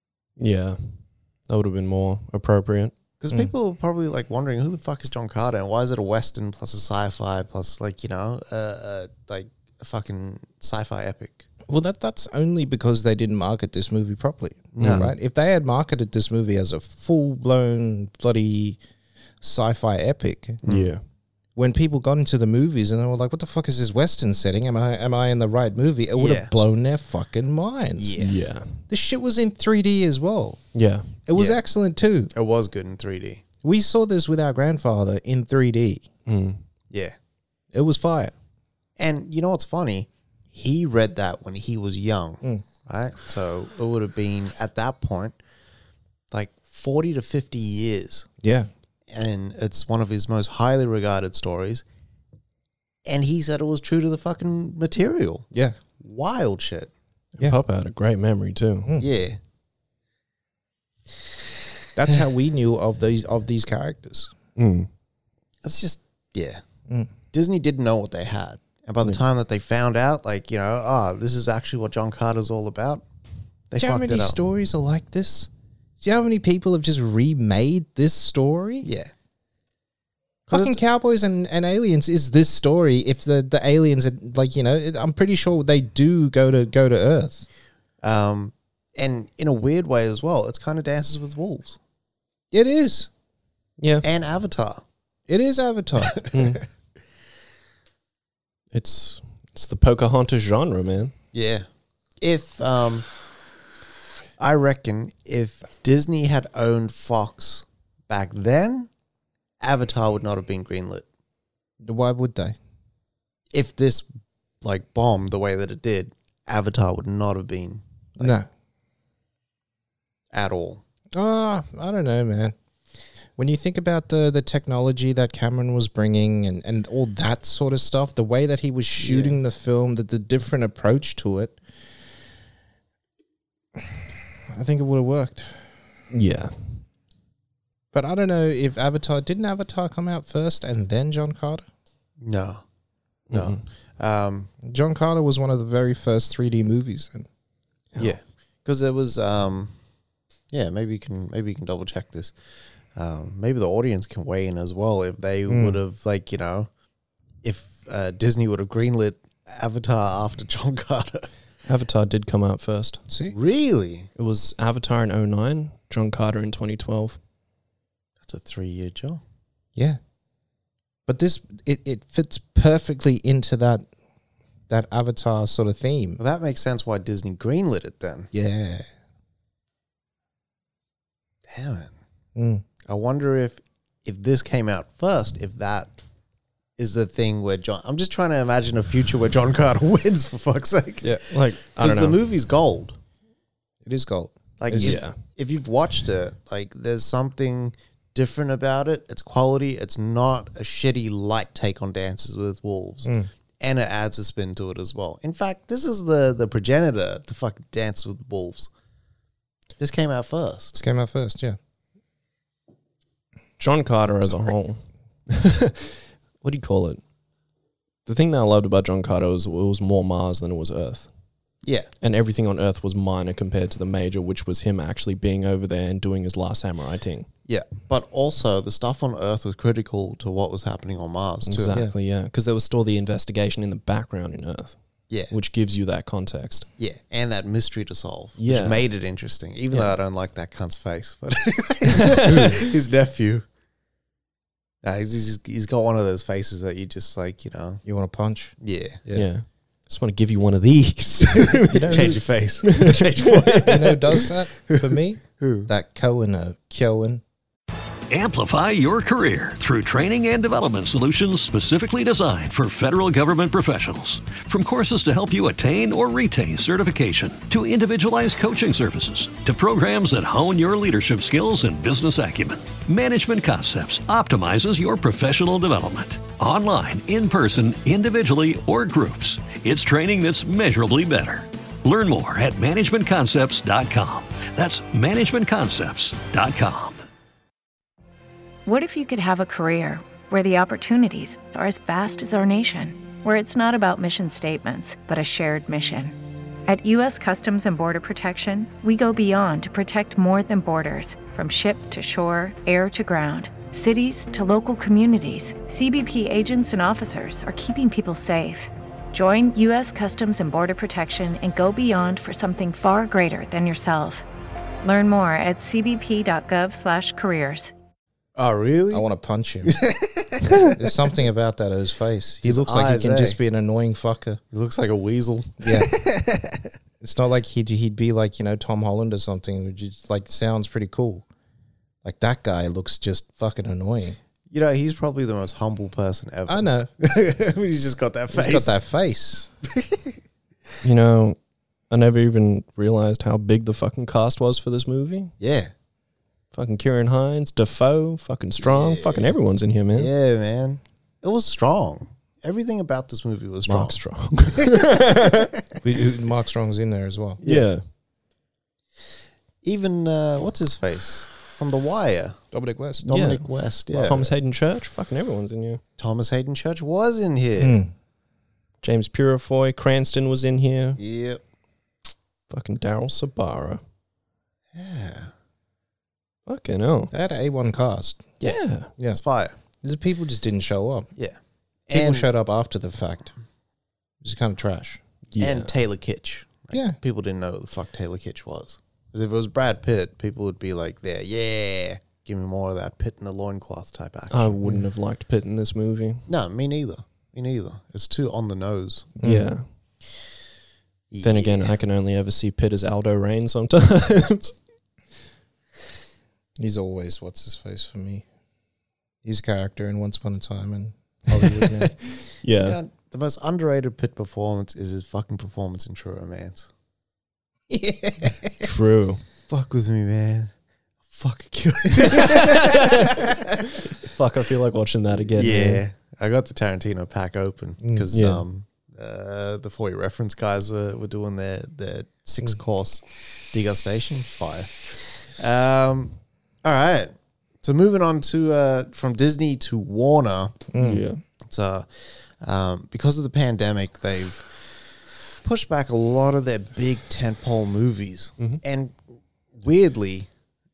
Yeah. That would have been more appropriate. Because people are probably like wondering who the fuck is John Carter and why is it a Western plus a sci-fi plus like you know uh, uh, like a fucking sci-fi epic. Well, that that's only because they didn't market this movie properly, right? If they had marketed this movie as a full blown bloody sci-fi epic, Yeah. when people got into the movies and they were like, "What the fuck is this Western setting? Am I am I in the right movie?" It would Yeah. have blown their fucking minds. Yeah. This shit was in 3D as well. Yeah. It was Yeah. excellent too. It was good in 3D. We saw this with our grandfather in 3D. Yeah, It was fire. and you know what's funny? He read that when he was young, right? So it would have been at that point like forty to fifty years, Yeah. and it's one of his most highly regarded stories. And he said it was true to the fucking material. Yeah. Wild shit. Yeah. Hmm. Pop had a great memory too. Yeah. That's how we knew of these of these characters. It's just yeah. Disney didn't know what they had, and by the time that they found out, like you know, ah, this is actually what John Carter's all about. They Do you know how fucked many it up. stories are like this? Do you know how many people have just remade this story? yeah, Fucking Cowboys and, and Aliens is this story. If the, the aliens are like, you know, it- I'm pretty sure they do go to go to Earth. um, and in a weird way as well, it's kind of Dances with Wolves It is. Yeah. and Avatar. It is Avatar. It's it's the Pocahontas genre, man. Yeah, if um, I reckon if Disney had owned Fox back then, Avatar would not have been greenlit. Why would they? If this like bombed the way that it did, Avatar would not have been no. at all. Ah, I don't know, man. When you think about the the technology that Cameron was bringing and and all that sort of stuff, the way that he was shooting the film, that the different approach to it, I think it would have worked. Yeah. But I don't know if Avatar didn't Avatar come out first and then John Carter. No, no. Um, John Carter was one of the very first 3D movies. Then Yeah, because there was. Um, yeah, maybe you can maybe you can double check this. Um, maybe the audience can weigh in as well if they would have like you know, if uh, Disney would have greenlit Avatar after John Carter. Avatar did come out first. see, really, It was Avatar in 09, John Carter in 2012. that's a three-year job. yeah. But this it, it fits perfectly into that that Avatar sort of theme. Well, that makes sense why Disney greenlit it then. Yeah. Damn it! Mm. I wonder if if this came out first, if that is the thing where John. I'm just trying to imagine a future where John Carter wins for fuck's sake. Yeah. Like, uh, I don't because know. the movie's gold. It is gold. Like if, It's- Yeah. if you've watched it, like there's something different about it. It's quality. It's not a shitty light take on Dances with Wolves. Hmm. And it adds a spin to it as well. In fact, this is the the progenitor to fucking Dance with Wolves. This came out first. This came out first, yeah. John Carter as a whole. what do you call it? The thing that I loved about John Carter was it was more Mars than it was Earth. Yeah. And everything on Earth was minor compared to the major, which was him actually being over there and doing his last samurai thing. Yeah. But also the stuff on Earth was critical to what was happening on Mars too. Exactly, yeah. Because there was still the investigation in the background in Earth, Yeah. which gives you that context. Yeah. And that mystery to solve. Yeah. Which made it interesting. Even Yeah. though I don't like that cunt's face. But anyways, his nephew. Nah, he's, he's, he's got one of those faces that you just like, you know. You want to punch? Yeah. Yeah. Just want to give you one of these. Change your face. Change your voice. You know who does that for me? Who? That Cohen, uh, Cohen. Amplify your career through training and development solutions specifically designed for federal government professionals. From courses to help you attain or retain certification, to individualized coaching services, to programs that hone your leadership skills and business acumen, Management Concepts optimizes your professional development. Online, in person, individually, or groups, it's training that's measurably better. Learn more at managementconcepts.com. That's managementconcepts.com. What if you could have a career where the opportunities are as vast as our nation, where it's not about mission statements, but a shared mission? At U.S. Customs and Border Protection, we go beyond to protect more than borders from ship to shore, air to ground. Cities to local communities, CBP agents and officers are keeping people safe. Join U.S. Customs and Border Protection and go beyond for something far greater than yourself. Learn more at cbp.gov/careers. Oh, really? I want to punch him. There's something about that at his face. He His looks like eyes, he can eh? just be an annoying fucker. He looks like a weasel. Yeah. it's not like he'd, he'd be like, you know, Tom Holland or something, which is like sounds pretty cool. Like that guy looks just fucking annoying. You know, he's probably the most humble person ever. I know. he's just got that face. He's got that face. you know, I never even realized how big the fucking cast was for this movie. Yeah. Fucking Kieran Hines, Defoe, fucking Strong, fucking everyone's in here, man. Yeah, man. It was strong. Everything about this movie was strong. Mark Strong. We- who- Mark Strong's in there as well. yeah. Even, uh, what's his face? From The Wire. Dominic West. Dominic West. Yeah. Thomas Hayden Church, fucking everyone's in here. Thomas Hayden Church was in here. Hmm. James Purifoy, Cranston was in here. Yep. Fucking Daryl Sabara. Yeah. Fucking hell. They had an A1 cast. Yeah. Yeah. It's fire. The people just didn't show up. Yeah. People and, showed up after the fact. Which is kind of trash. Yeah. and Taylor Kitsch. Yeah. People didn't know what the fuck Taylor Kitsch was. Because if it was Brad Pitt, people would be like, there, yeah, give me more of that Pitt in the loincloth type action. I wouldn't have liked Pitt in this movie. Mm. no, me neither. Me neither. It's too on the nose. Yeah. Then again, I can only ever see Pitt as Aldo Rain sometimes. He's always what's his face for me. He's a character in Once Upon a Time and Hollywood. now. yeah. Yeah, the most underrated Pitt performance is his fucking performance in True Romance. True. Fuck with me, man. Fuck kill Fuck, I feel like watching that again. man. I got the Tarantino pack open because yeah. um, uh, the four year reference guys were, were doing their their six course degustation fire. Um, all right, so moving on to uh, from Disney to Warner. Yeah. It's uh, um, because of the pandemic, they've pushed back a lot of their big tentpole movies, and weirdly.